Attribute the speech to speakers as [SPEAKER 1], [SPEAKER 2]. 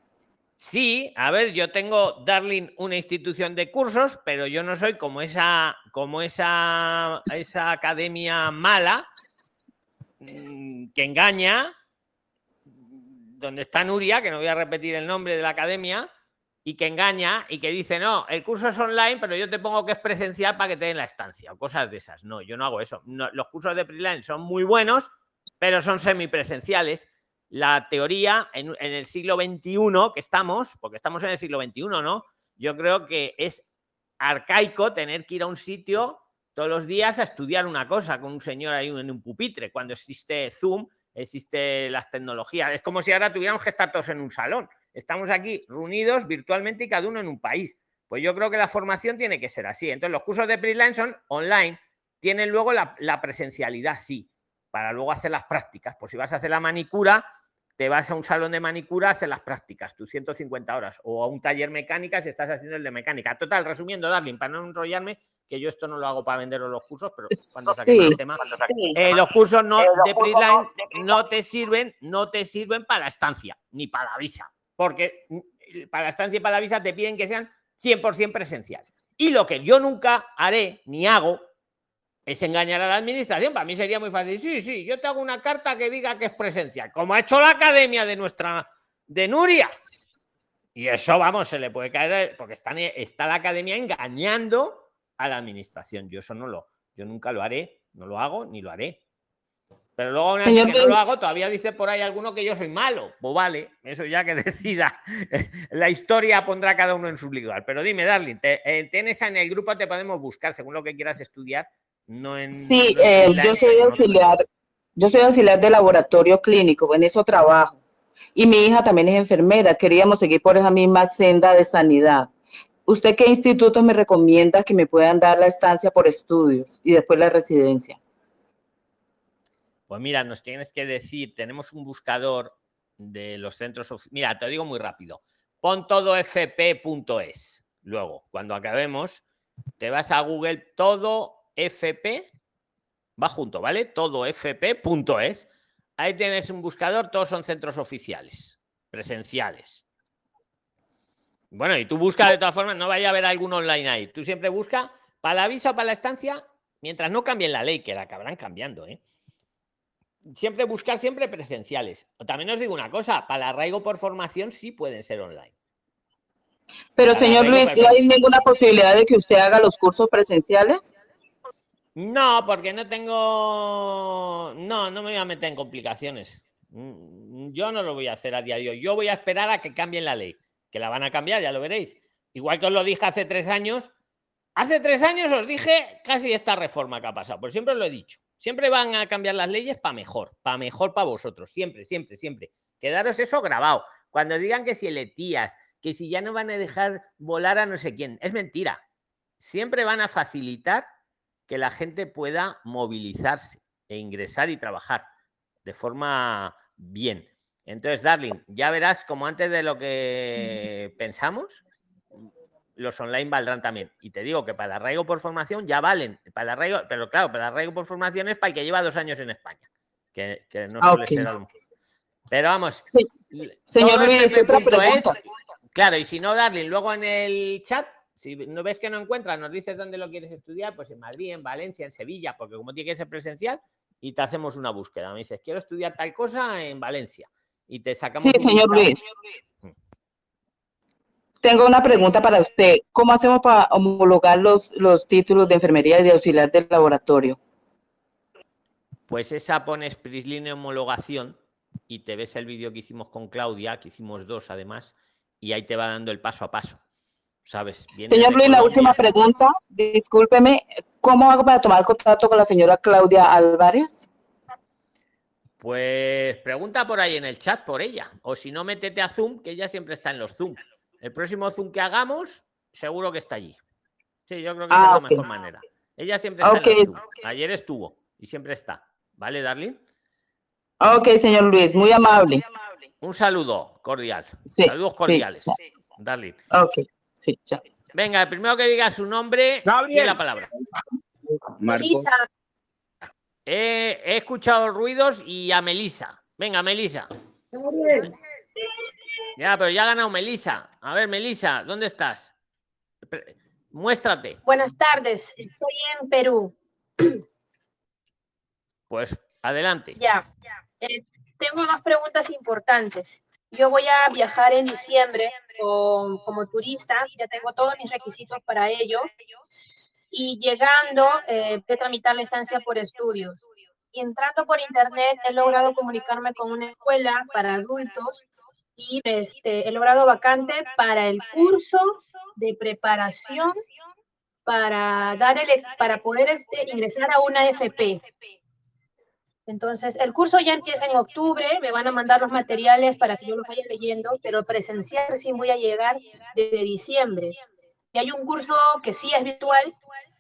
[SPEAKER 1] Sí, a ver, yo tengo, Darling, una institución de cursos, pero yo no soy como esa, como esa, esa academia mala mm, que engaña, donde está Nuria, que no voy a repetir el nombre de la academia, y que engaña y que dice, no, el curso es online, pero yo te pongo que es presencial para que te den la estancia, o cosas de esas. No, yo no hago eso. Los cursos de Preline son muy buenos, pero son semipresenciales la teoría en, en el siglo XXI que estamos, porque estamos en el siglo XXI, ¿no? Yo creo que es arcaico tener que ir a un sitio todos los días a estudiar una cosa con un señor ahí en un pupitre, cuando existe Zoom, existe las tecnologías. Es como si ahora tuviéramos que estar todos en un salón. Estamos aquí reunidos virtualmente y cada uno en un país. Pues yo creo que la formación tiene que ser así. Entonces, los cursos de Preline son online, tienen luego la, la presencialidad, sí, para luego hacer las prácticas. Pues si vas a hacer la manicura, te vas a un salón de manicura a hacer las prácticas, tus 150 horas, o a un taller mecánica si estás haciendo el de mecánica. Total, resumiendo, Darling, para no enrollarme, que yo esto no lo hago para vender los cursos, pero cuando saquemos
[SPEAKER 2] Sí.
[SPEAKER 1] el tema, eh, los cursos no, de Preline no te sirven, no te sirven para la estancia, ni para la visa, porque mm, para la estancia y para la visa te piden que sean 100% presenciales. Y lo que yo nunca haré ni hago es engañar a la administración. Para mí sería muy fácil. Sí, sí, yo te hago una carta que diga que es presencial, como ha hecho la academia de nuestra, de Nuria. Y eso, vamos, se le puede caer, porque está, está la academia engañando a la administración. Yo eso no lo, yo nunca lo haré, no lo hago ni lo haré. Pero luego, así
[SPEAKER 2] Señor
[SPEAKER 1] que no lo hago, todavía dice por ahí alguno que yo soy malo. Pues vale, eso ya que decida. La historia pondrá cada uno en su lugar. Pero dime, Darling, te, eh, tienes en el grupo, te podemos buscar según lo que quieras estudiar. No en.
[SPEAKER 2] Sí,
[SPEAKER 1] no
[SPEAKER 2] eh, yo soy auxiliar, yo soy auxiliar de laboratorio clínico, en eso trabajo. Y mi hija también es enfermera, queríamos seguir por esa misma senda de sanidad. ¿Usted qué instituto me recomienda que me puedan dar la estancia por estudios y después la residencia?
[SPEAKER 1] Pues mira, nos tienes que decir, tenemos un buscador de los centros. Mira, te lo digo muy rápido. Pon todo fp.es. Luego, cuando acabemos, te vas a Google todo fp, va junto, ¿vale? Todo fp.es. Ahí tienes un buscador, todos son centros oficiales, presenciales. Bueno, y tú busca de todas formas, no vaya a haber algún online ahí. Tú siempre busca para la visa o para la estancia, mientras no cambien la ley, que la acabarán cambiando, ¿eh? siempre buscar siempre presenciales. También os digo una cosa, para el arraigo por formación sí pueden ser online.
[SPEAKER 2] Pero
[SPEAKER 1] Para
[SPEAKER 2] señor Luis, ¿no hay ninguna posibilidad de que usted haga los cursos presenciales?
[SPEAKER 1] No, porque no tengo. No, no me voy a meter en complicaciones. Mm, Yo no lo voy a hacer a día de hoy. Yo voy a esperar a que cambien la ley, que la van a cambiar, ya lo veréis. Igual que os lo dije hace tres años. Hace tres años os dije casi esta reforma que ha pasado, pues siempre os lo he dicho. Siempre van a cambiar las leyes para mejor, para mejor para vosotros. Siempre, siempre, siempre. Quedaros eso grabado. Cuando digan que si etías, que si ya no van a dejar volar a no sé quién, es mentira. Siempre van a facilitar que la gente pueda movilizarse e ingresar y trabajar de forma bien. Entonces, Darling, ya verás como antes de lo que pensamos, los online valdrán también. Y te digo que para el arraigo por formación ya valen. Para el arraigo, pero claro, para el arraigo por formación es para el que lleva dos años en España. que, que no
[SPEAKER 2] Ah,
[SPEAKER 1] suele
[SPEAKER 2] ok.
[SPEAKER 1] ser algo. Pero vamos.
[SPEAKER 2] Sí. Señor Luis, otra
[SPEAKER 1] punto es-
[SPEAKER 2] pregunta.
[SPEAKER 1] claro, y si no, Darling, luego en el chat, si no ves que no encuentras, nos dices dónde lo quieres estudiar, pues en Madrid, en Valencia, en Sevilla, porque como tiene que ser presencial, y te hacemos una búsqueda. Me dices, quiero estudiar tal cosa en Valencia. Y te sacamos.
[SPEAKER 2] Sí, señor. Luis. Tengo una pregunta para usted. ¿Cómo hacemos para homologar los, los títulos de enfermería y de auxiliar del laboratorio?
[SPEAKER 1] Pues esa pones Prisline homologación y te ves el vídeo que hicimos con Claudia, que hicimos dos además, y ahí te va dando el paso a paso. ¿Sabes? Viene
[SPEAKER 2] Señor Luis, la última pregunta. Discúlpeme. ¿Cómo hago para tomar contacto con la señora Claudia Álvarez?
[SPEAKER 1] Pues pregunta por ahí en el chat por ella. O si no, métete a Zoom, que ella siempre está en los Zoom. El próximo Zoom que hagamos, seguro que está allí. Sí, yo creo que
[SPEAKER 2] Ah,
[SPEAKER 1] es la mejor manera. Ella siempre está en los Zoom. Ayer estuvo y siempre está. ¿Vale, Darling?
[SPEAKER 2] Ok, señor Luis, muy amable.
[SPEAKER 1] Un saludo cordial.
[SPEAKER 2] Sí,
[SPEAKER 1] Saludos
[SPEAKER 2] sí,
[SPEAKER 1] cordiales.
[SPEAKER 2] ya.
[SPEAKER 1] Darling.
[SPEAKER 2] Ok, sí, ya.
[SPEAKER 1] Venga, el primero que diga su nombre, tiene la palabra.
[SPEAKER 3] Melissa,
[SPEAKER 1] He, he escuchado ruidos y a Melisa. Venga, Melisa. Ya, pero ya ha ganado Melisa. A ver, Melisa, ¿dónde estás? Muéstrate.
[SPEAKER 3] buenas tardes. Estoy en Perú.
[SPEAKER 1] Pues adelante.
[SPEAKER 3] Ya. Eh, tengo dos preguntas importantes. Yo voy a viajar en diciembre como turista. Ya tengo todos mis requisitos para ello. Y llegando, eh, voy a tramitar la estancia por estudios. Y entrando por internet, he logrado comunicarme con una escuela para adultos y este, he logrado vacante para el curso de preparación para dar el, para poder este, ingresar a una FP. Entonces, el curso ya empieza en octubre, me van a mandar los materiales para que yo los vaya leyendo, pero presencial recién voy a llegar desde diciembre. Y hay un curso que sí es virtual,